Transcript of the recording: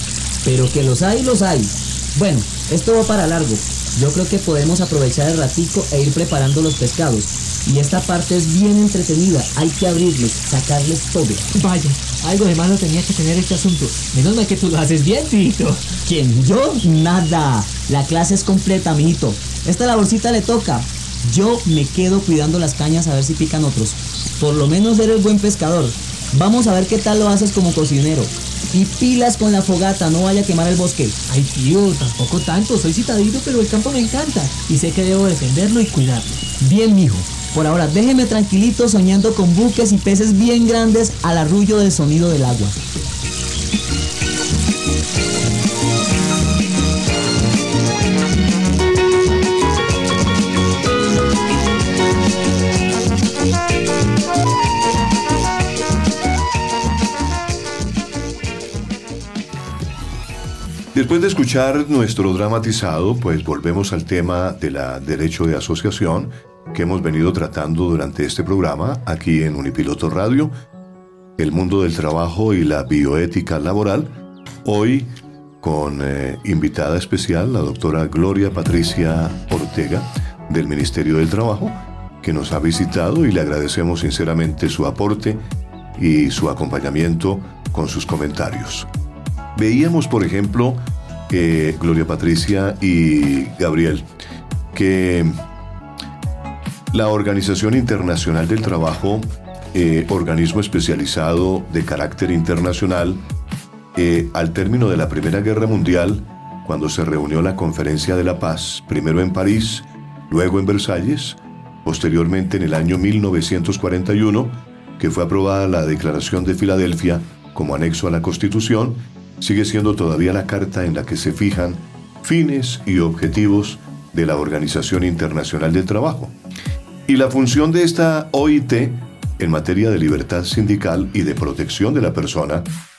Pero que los hay, los hay. Bueno, esto va para largo. Yo creo que podemos aprovechar el ratico e ir preparando los pescados. Y esta parte es bien entretenida. Hay que abrirles, sacarles todo. Vaya, algo de malo tenía que tener este asunto. Menos mal que tú lo haces bien, Tito. ¿Quién? ¿Yo? Nada. La clase es completa, mijito. Esta laborcita le toca. Yo me quedo cuidando las cañas a ver si pican otros. Por lo menos eres buen pescador. Vamos a ver qué tal lo haces como cocinero. Y pilas con la fogata, no vaya a quemar el bosque. Ay, tío, tampoco tanto. Soy citadito, pero el campo me encanta. Y sé que debo defenderlo y cuidarlo. Bien, mijo. Por ahora, déjeme tranquilito soñando con buques y peces bien grandes al arrullo del sonido del agua. Después de escuchar nuestro dramatizado, pues volvemos al tema de la derecho de asociación que hemos venido tratando durante este programa aquí en Unipiloto Radio, el mundo del trabajo y la bioética laboral. Hoy con eh, invitada especial la doctora Gloria Patricia Ortega del Ministerio del Trabajo, que nos ha visitado y le agradecemos sinceramente su aporte y su acompañamiento con sus comentarios. Veíamos, por ejemplo, que Gloria Patricia y Gabriel, que la Organización Internacional del Trabajo, eh, organismo especializado de carácter internacional, eh, al término de la Primera Guerra Mundial, cuando se reunió la Conferencia de la Paz, primero en París, luego en Versalles, posteriormente en el año 1941, que fue aprobada la Declaración de Filadelfia como anexo a la Constitución, sigue siendo todavía la carta en la que se fijan fines y objetivos de la Organización Internacional del Trabajo. Y la función de esta OIT en materia de libertad sindical y de protección de la persona,